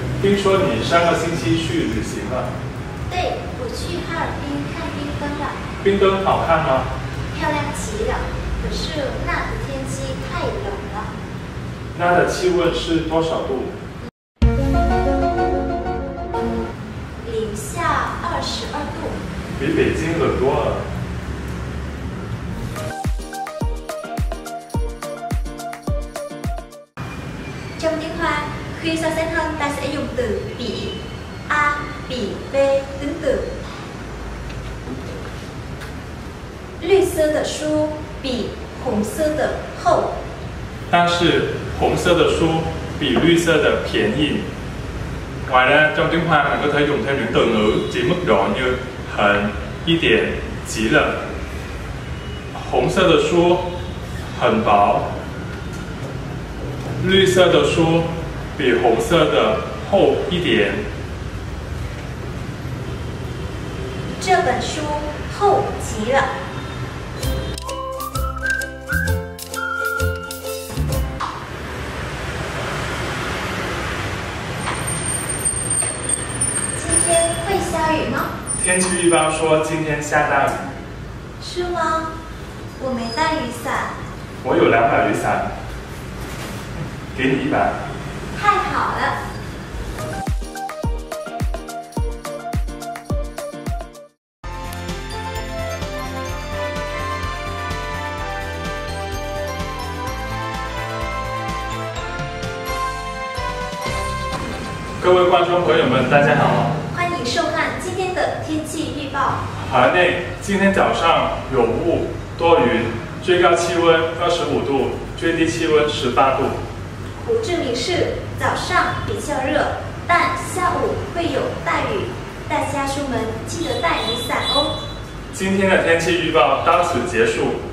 听说你上个星期去旅行了，对，我去哈尔滨看冰灯了，冰灯好看吗？漂亮极了。可是那的天气太冷了，那的气温是多少度？零下二十二度。比北京冷多了。Trong tiếng Hoa, Khi so sánh hơn, ta sẽ dùng từ bị A, bị B, tính từ. Lư sư tờ su bị hồng sư tờ hậu. 但是红色的书比绿色的便宜。Ngoài ra, trong tiếng Hoa mình có thể dùng thêm những từ ngữ chỉ mức độ như hẳn, y điểm, chỉ là Hồng sơ de shu, hẳn bảo Lư sơ de shu, 比红色的厚一点。这本书厚极了。今天会下雨吗？天气预报说今天下大雨，是吗？我没带雨伞，我有两把雨伞，给你一把。各位观众朋友们，大家好。欢迎收看今天的天气预报。海内今天早上有雾多云，最高气温二十五度，最低气温十八度。胡志明市早上比较热，但下午会有大雨，大家出门记得带雨伞哦。今天的天气预报到此结束，